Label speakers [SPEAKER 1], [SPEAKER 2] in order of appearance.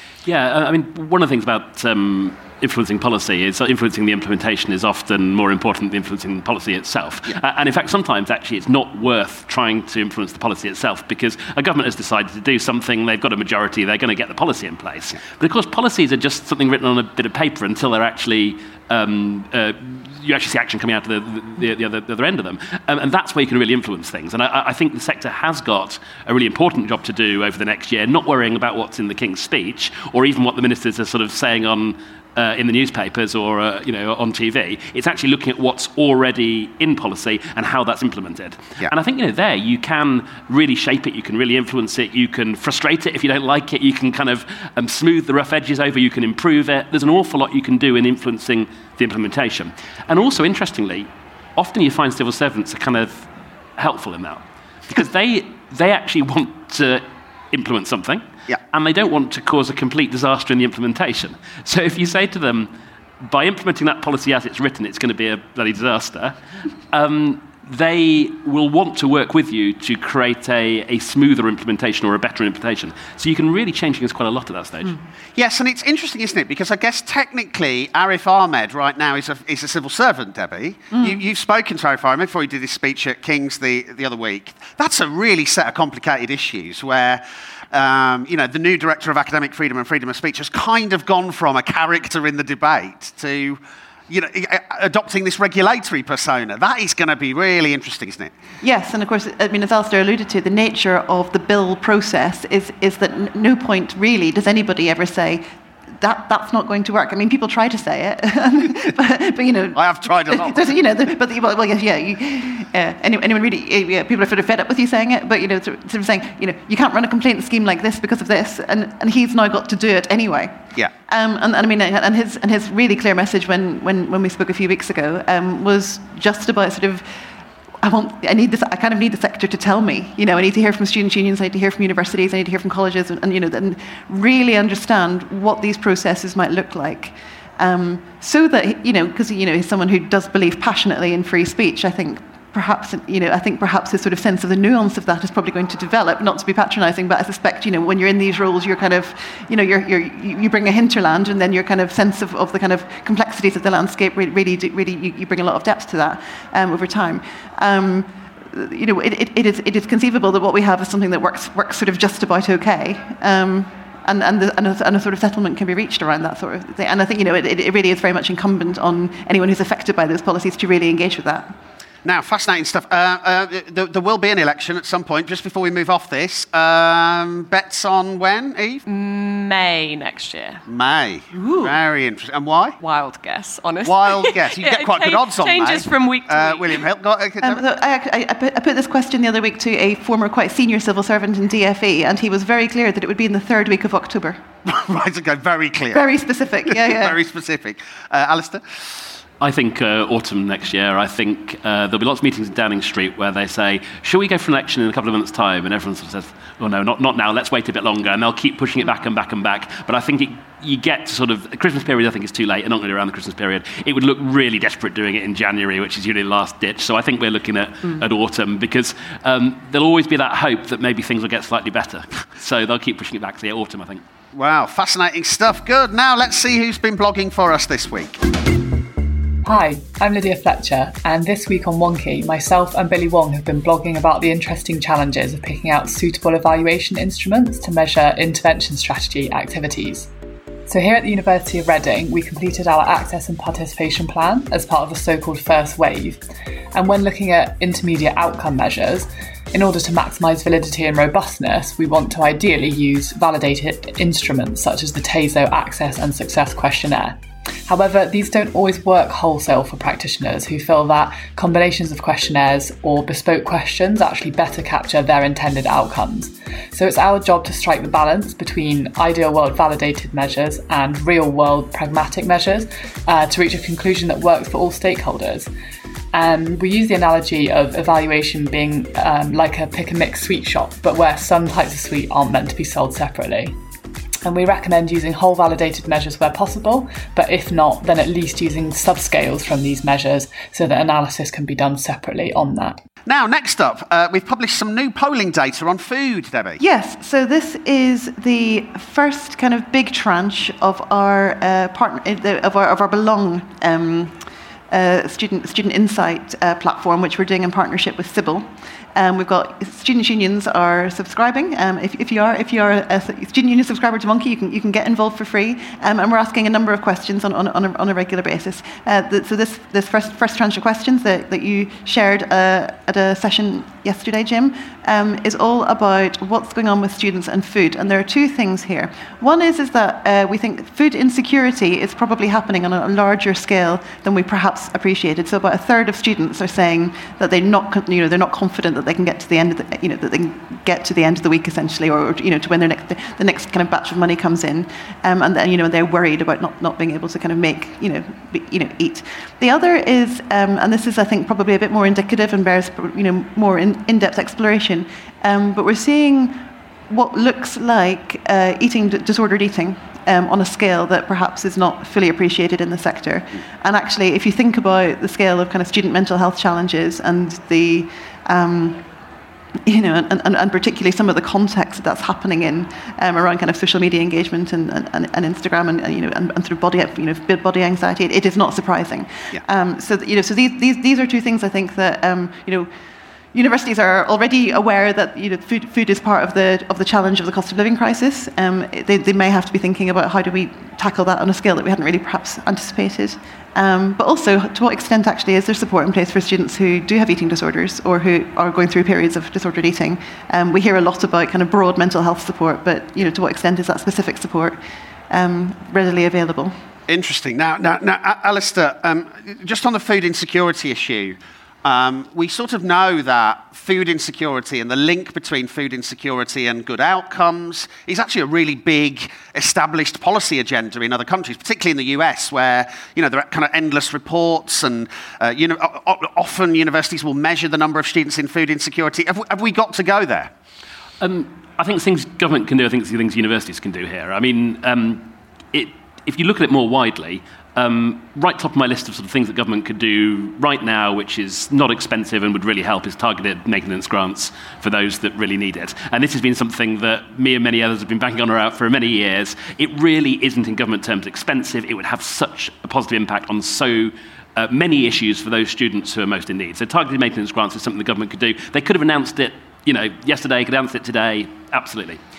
[SPEAKER 1] Yeah, I mean, one of the things about um, influencing policy is influencing the implementation is often more important than influencing the policy itself. Yeah. Uh, and in fact, sometimes actually it's not worth trying to influence the policy itself because a government has decided to do something, they've got a majority, they're going to get the policy in place. Yeah. But of course, policies are just something written on a bit of paper until they're actually um, uh, you actually see action coming out of the, the, the, other, the other, end of them. Um, and that's where you can really influence things. And I, I, think the sector has got a really important job to do over the next year, not worrying about what's in the King's speech or even what the ministers are sort of saying on uh, in the newspapers or uh, you know on TV. It's actually looking at what's already in policy and how that's implemented. Yeah. And I think you know there you can really shape it. You can really influence it. You can frustrate it if you don't like it. You can kind of um, smooth the rough edges over. You can improve it. There's an awful lot you can do in influencing the implementation. And also interestingly, often you find civil servants are kind of helpful in that because they they actually want to implement something
[SPEAKER 2] yeah.
[SPEAKER 1] And they don't want to cause a complete disaster in the implementation. So if you say to them, by implementing that policy as it's written, it's going to be a bloody disaster, um, they will want to work with you to create a, a smoother implementation or a better implementation. So you can really change things quite a lot at that stage. Mm.
[SPEAKER 2] Yes, and it's interesting, isn't it? Because I guess technically Arif Ahmed right now is a, is a civil servant, Debbie. Mm. You, have spoken to Arif Ahmed before he did his speech at King's the, the other week. That's a really set of complicated issues where um, you know, the new director of academic freedom and freedom of speech has kind of gone from a character in the debate to you know, eh, eh, adopting this regulatory persona. That is going to be really interesting, isn't it?
[SPEAKER 3] Yes, and of course, I mean, as Alistair alluded to, the nature of the bill process is, is that no point really does anybody ever say that that's not going to work. I mean, people try to say it, but, but, you know,
[SPEAKER 2] I have tried a lot.
[SPEAKER 3] you know, but well, well yeah, you, uh, anyone, anyone really, yeah, people are sort of fed up with you saying it, but you know, sort of saying, you know, you can't run a complaint scheme like this because of this, and, and he's now got to do it anyway.
[SPEAKER 2] Yeah.
[SPEAKER 3] Um, and, and, I mean, and his and his really clear message when when when we spoke a few weeks ago um, was just about sort of I want, I need this, I kind of need the sector to tell me, you know, I need to hear from student unions, I need to hear from universities, I need to hear from colleges, and, and you know, and really understand what these processes might look like. Um, so that, you know, because, you know, he's someone who does believe passionately in free speech, I think perhaps, you know, I think perhaps his sort of sense of the nuance of that is probably going to develop, not to be patronising, but I suspect, you know, when you're in these roles, you're kind of, you know, you're, you're, you bring a hinterland and then your kind of sense of, of the kind of complexities of the landscape really, really, really you, you bring a lot of depth to that um, over time. Um, you know, it, it, it, is, it is conceivable that what we have is something that works, works sort of just about okay. Um, and, and, the, and, a, and, a, sort of settlement can be reached around that sort of thing. And I think, you know, it, it really is very much incumbent on anyone who's affected by those policies to really engage with that.
[SPEAKER 2] Now, fascinating stuff. Uh, uh, there, there, will be an election at some point. Just before we move off this, um, bets on when, Eve?
[SPEAKER 4] May next year.
[SPEAKER 2] May. Ooh. Very interesting. And why?
[SPEAKER 4] Wild guess, honestly.
[SPEAKER 2] Wild guess. You yeah, get quite good odds on
[SPEAKER 4] Changes
[SPEAKER 2] May.
[SPEAKER 4] from week to uh,
[SPEAKER 2] week. William Hill. Got,
[SPEAKER 3] um, I, I, put, I, put, this question the other week to a former quite senior civil servant in DFE, and he was very clear that it would be in the third week of October.
[SPEAKER 2] right, okay, very clear.
[SPEAKER 3] Very specific, yeah, yeah.
[SPEAKER 2] very specific. Uh, Alistair?
[SPEAKER 1] I think uh, autumn next year, I think uh, there'll be lots of meetings in Downing Street where they say, shall we go for an election in a couple of months' time? And everyone sort of says, oh no, not, not now, let's wait a bit longer. And they'll keep pushing it back and back and back. But I think it, you get to sort of, Christmas period I think it's too late, and not going to around the Christmas period. It would look really desperate doing it in January, which is usually the last ditch. So I think we're looking at, mm. at autumn because um, there'll always be that hope that maybe things will get slightly better. so they'll keep pushing it back to the autumn, I think.
[SPEAKER 2] Wow, fascinating stuff. Good. Now let's see who's been blogging for us this week.
[SPEAKER 5] Hi, I'm Lydia Fletcher, and this week on Wonkhe, myself and Billy Wong have been blogging about the interesting challenges of picking out suitable evaluation instruments to measure intervention strategy activities. So, here at the University of Reading, we completed our access and participation plan as part of the so called first wave. And when looking at intermediate outcome measures, in order to maximise validity and robustness, we want to ideally use validated instruments such as the TASO Access and Success Questionnaire. However, these don't always work wholesale for practitioners who feel that combinations of questionnaires or bespoke questions actually better capture their intended outcomes. So it's our job to strike the balance between ideal world validated measures and real world pragmatic measures uh, to reach a conclusion that works for all stakeholders. And we use the analogy of evaluation being um, like a pick and mix sweet shop, but where some types of sweet aren't meant to be sold separately and we recommend using whole validated measures where possible, but if not, then at least using subscales from these measures so that analysis can be done separately on that.
[SPEAKER 2] Now, next up, uh, we've published some new polling data on food, Debbie.
[SPEAKER 3] Yes, so this is the first kind of big tranche of our uh, partner uh, of our, of our Belong um, uh, student student insight uh, platform, which we're doing in partnership with Cibyl. Um, we've got student unions are subscribing. Um, if, if, you are if you are a student union subscriber to Wonkhe, you can you can get involved for free. Um, and we're asking a number of questions on, on, on, a, on a regular basis. Uh, the, so this this first first tranche of questions that, that you shared uh, at a session yesterday, Jim, um, is all about what's going on with students and food. And there are two things here. One is is that uh, we think food insecurity is probably happening on a larger scale than we perhaps appreciated. So about a third of students are saying that they're not you know they're not confident that they can get to the end of the, you know, that they can get to the end of the week essentially, or, you know, to when their next, the, next kind of batch of money comes in, um, and then, you know, they're worried about not, not being able to kind of make, you know, be, you know, eat. The other is, um, and this is, I think, probably a bit more indicative and bears, you know, more in, in-depth exploration, um, but we're seeing what looks like uh, eating disordered eating um, on a scale that perhaps is not fully appreciated in the sector. And actually, if you think about the scale of kind of student mental health challenges and the um, you know, and, and, and, particularly some of the context that that's happening in um, around kind of social media engagement and, and, and Instagram and, and, you know and, and through body you know body anxiety, it, it is not surprising. Yeah. Um, so you know, so these, these these are two things I think that um, you know universities are already aware that you know, food, food is part of the, of the challenge of the cost of living crisis. Um, they, they may have to be thinking about how do we tackle that on a scale that we hadn't really perhaps anticipated. Um, but also, to what extent actually is there support in place for students who do have eating disorders or who are going through periods of disordered eating? Um, we hear a lot about kind of broad mental health support, but you know, to what extent is that specific support um, readily available?
[SPEAKER 2] Interesting. Now, now, now Alistair, um, just on the food insecurity issue, um, we sort of know that food insecurity and the link between food insecurity and good outcomes is actually a really big established policy agenda in other countries, particularly in the US, where you know there are kind of endless reports, and uh, you know, often universities will measure the number of students in food insecurity. Have we, have we got to go there?
[SPEAKER 1] Um, I think things government can do. I think things universities can do here. I mean, um, it, if you look at it more widely, um, right top of my list of sort of things that government could do right now, which is not expensive and would really help, is targeted maintenance grants for those that really need it. And this has been something that me and many others have been banging on about for many years. It really isn't, in government terms, expensive. It would have such a positive impact on so uh, many issues for those students who are most in need. So targeted maintenance grants is something the government could do. They could have announced it, you know, yesterday, could announce it today, absolutely.